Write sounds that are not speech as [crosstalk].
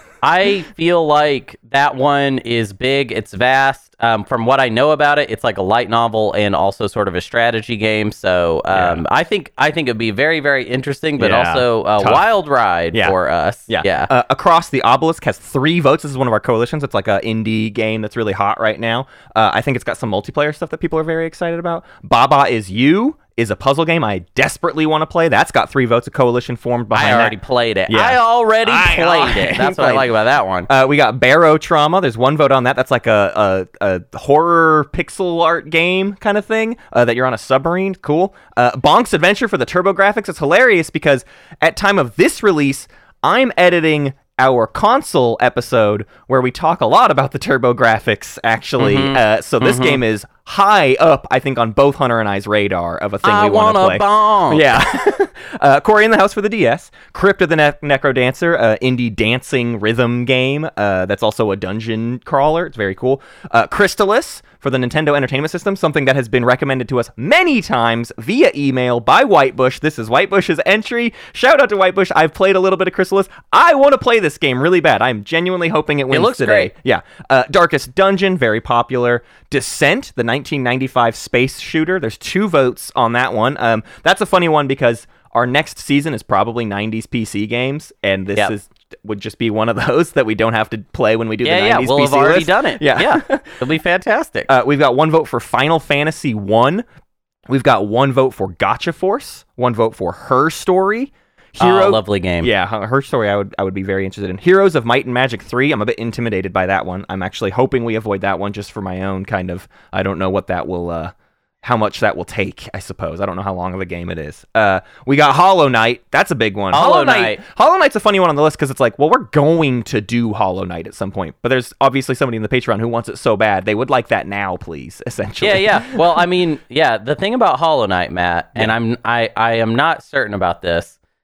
I feel like that one is big. It's vast. Um, from what I know about it, it's like a light novel and also sort of a strategy game. So um, I think I think it'd be very very interesting, but Yeah. also a Tough. wild ride Yeah. for us. Yeah. yeah. Uh, Across the Obelisk has three votes. This is one of our coalitions. It's like an indie game that's really hot right now. Uh, I think it's got some multiplayer stuff that people are very excited about. Baba is You is a puzzle game I desperately want to play. That's got three votes. A coalition formed behind I that. already played it. Yeah. I already I played already it. That's what I like about that one. Uh, we got Barotrauma. There's one vote on that. That's like a, a, a horror pixel art game kind of thing uh, that you're on a submarine. Cool. Uh, Bonk's Adventure for the TurboGrafx. It's hilarious because at time of this release, I'm editing our console episode where we talk a lot about the TurboGrafx actually. Mm-hmm. Uh, so this game is high up, I think, on both Hunter and I's radar of a thing I we want to play. bonk. [laughs] Yeah. [laughs] uh, Cory in the House for the DS. Crypt of the ne- Necro Dancer, uh, indie dancing rhythm game uh, that's also a dungeon crawler. It's very cool. Uh, Crystalis for the Nintendo Entertainment System, something that has been recommended to us many times via email by Whitebush. This is Whitebush's entry. Shout out to Whitebush. I've played a little bit of Crystalis. I want to play this game really bad. I'm genuinely hoping it wins it looks today. great. Yeah. Uh, Darkest Dungeon, very popular. Descent, the 1995 space shooter. There's two votes on that one. Um, that's a funny one because our next season is probably 90s PC games, and this Yep. is would just be one of [laughs] those that we don't have to play when we do Yeah, the 90s yeah. We'll PC have already list. done it. Yeah. yeah. [laughs] It'll be fantastic. Uh, we've got one vote for Final Fantasy One. We've got one vote for Gotcha Force. One vote for Her Story. oh, lovely game. Yeah, her her story I would I would be very interested in. Heroes of Might and Magic 3. I'm a bit intimidated by that one. I'm actually hoping we avoid that one just for my own kind of I don't know what that will uh how much that will take, I suppose. I don't know how long of a game it is. Uh we got Hollow Knight. That's a big one. Hollow Knight. Hollow Knight's a funny one on the list because it's like, well, we're going to do Hollow Knight at some point. But there's obviously somebody in the Patreon who wants it so bad. They would like that now, please, [laughs] essentially. Yeah, yeah. Well, I mean, yeah. The thing about Hollow Knight, Matt, and I'm I I am not certain about this.